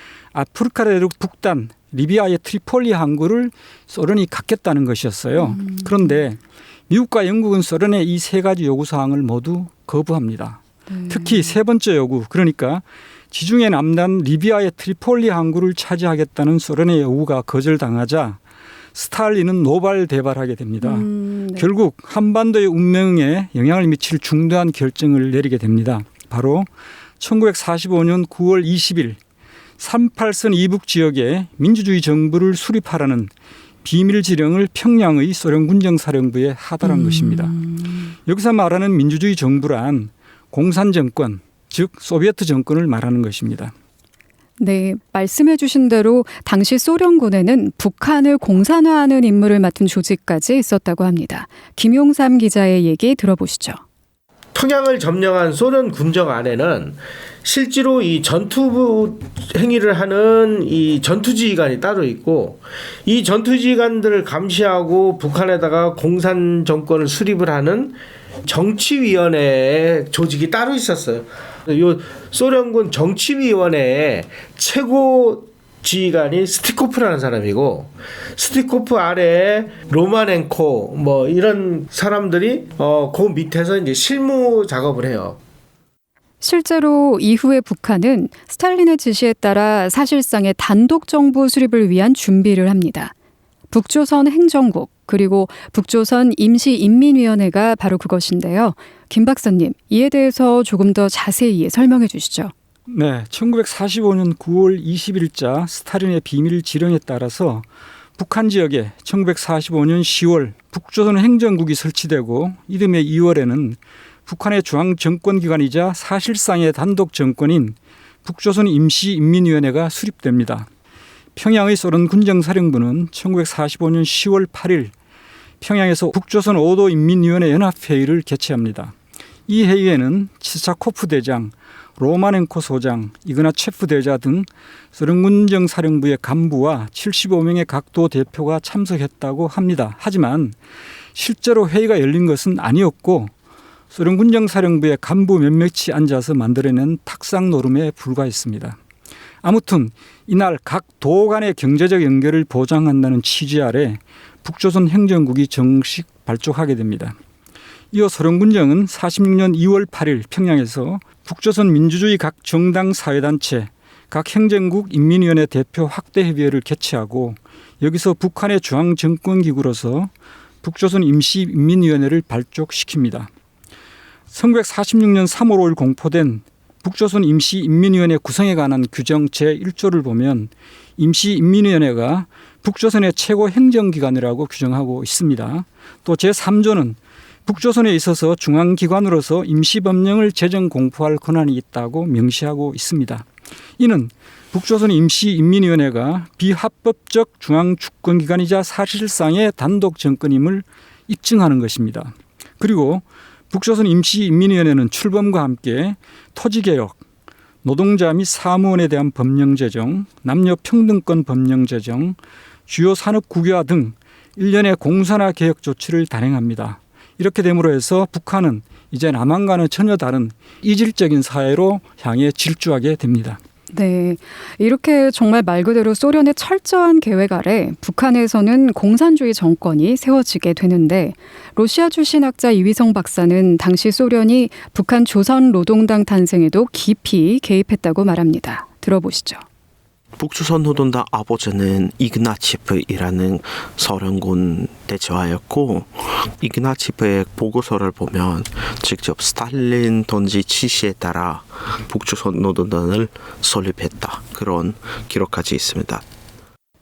아프리카 대륙 북단 리비아의 트리폴리 항구를 소련이 갖겠다는 것이었어요. 그런데 미국과 영국은 소련의 이 세 가지 요구 사항을 모두 거부합니다. 특히 세 번째 요구 그러니까 지중해 남단 리비아의 트리폴리 항구를 차지하겠다는 소련의 요구가 거절당하자 스탈린은 노발 대발하게 됩니다. 음, 네. 결국 한반도의 운명에 영향을 미칠 중대한 결정을 내리게 됩니다. 바로 1945년 9월 20일 38선 이북 지역에 민주주의 정부를 수립하라는 비밀 지령을 평양의 소련 군정사령부에 하달한 것입니다. 여기서 말하는 민주주의 정부란 공산 정권, 즉 소비에트 정권을 말하는 것입니다. 네, 말씀해 주신 대로 당시 소련군에는 북한을 공산화하는 임무를 맡은 조직까지 있었다고 합니다. 김용삼 기자의 얘기 들어보시죠. 평양을 점령한 소련 군정 안에는 실제로 이 전투 행위를 하는 이 전투지휘관이 따로 있고 이 전투지휘관들을 감시하고 북한에다가 공산 정권을 수립을 하는 정치위원회 조직이 따로 있었어요. 요 소련군 정치위원회의 최고 지휘관이 스티코프라는 사람이고 스티코프 아래에 로마넨코 뭐 이런 사람들이 어 그 밑에서 이제 실무 작업을 해요. 실제로 이후에 북한은 스탈린의 지시에 따라 사실상의 단독 정부 수립을 위한 준비를 합니다. 북조선 행정국 그리고 북조선 임시인민위원회가 바로 그것인데요. 김 박사님, 이에 대해서 조금 더 자세히 설명해 주시죠. 네, 1945년 9월 20일자 스탈린의 비밀 지령에 따라서 북한 지역에 1945년 10월 북조선 행정국이 설치되고 이듬해 2월에는 북한의 중앙 정권 기관이자 사실상의 단독 정권인 북조선 임시인민위원회가 수립됩니다. 평양의 소련 군정사령부는 1945년 10월 8일 평양에서 북조선 5도 인민위원회 연합회의를 개최합니다. 이 회의에는 치사코프 대장, 로마넨코 소장, 이그나 체프 대자 등 소련 군정 사령부의 간부와 75명의 각도 대표가 참석했다고 합니다. 하지만 실제로 회의가 열린 것은 아니었고 소련 군정 사령부의 간부 몇몇이 앉아서 만들어낸 탁상 노름에 불과했습니다. 아무튼 이날 각 도 간의 경제적 연결을 보장한다는 취지 아래 북조선 행정국이 정식 발족하게 됩니다. 이어 소련군정은 46년 2월 8일 평양에서 북조선 민주주의 각 정당 사회단체, 각 행정국 인민위원회 대표 확대 협의회를 개최하고 여기서 북한의 중앙 정권 기구로서 북조선 임시 인민위원회를 발족시킵니다. 1946년 3월 5일 공포된 북조선 임시 인민위원회 구성에 관한 규정 제1조를 보면 임시 인민위원회가 북조선의 최고 행정기관이라고 규정하고 있습니다. 또 제3조는 북조선에 있어서 중앙기관으로서 임시법령을 제정 공포할 권한이 있다고 명시하고 있습니다. 이는 북조선 임시인민위원회가 비합법적 중앙주권기관이자 사실상의 단독 정권임을 입증하는 것입니다. 그리고 북조선 임시인민위원회는 출범과 함께 토지개혁, 노동자 및 사무원에 대한 법령 제정, 남녀 평등권 법령 제정, 주요 산업 국유화 등 일련의 공산화 개혁 조치를 단행합니다. 이렇게 됨으로 해서 북한은 이제 남한과는 전혀 다른 이질적인 사회로 향해 질주하게 됩니다. 네. 이렇게 정말 말 그대로 소련의 철저한 계획 아래 북한에서는 공산주의 정권이 세워지게 되는데 러시아 출신 학자 이위성 박사는 당시 소련이 북한 조선 노동당 탄생에도 깊이 개입했다고 말합니다. 들어보시죠. 북조선 노동당 아버지는 이그나치프이라는 소련군 대처하였고 이그나치프의 보고서를 보면 직접 스탈린 동지 지시에 따라 북조선 노동당을 설립했다 그런 기록까지 있습니다.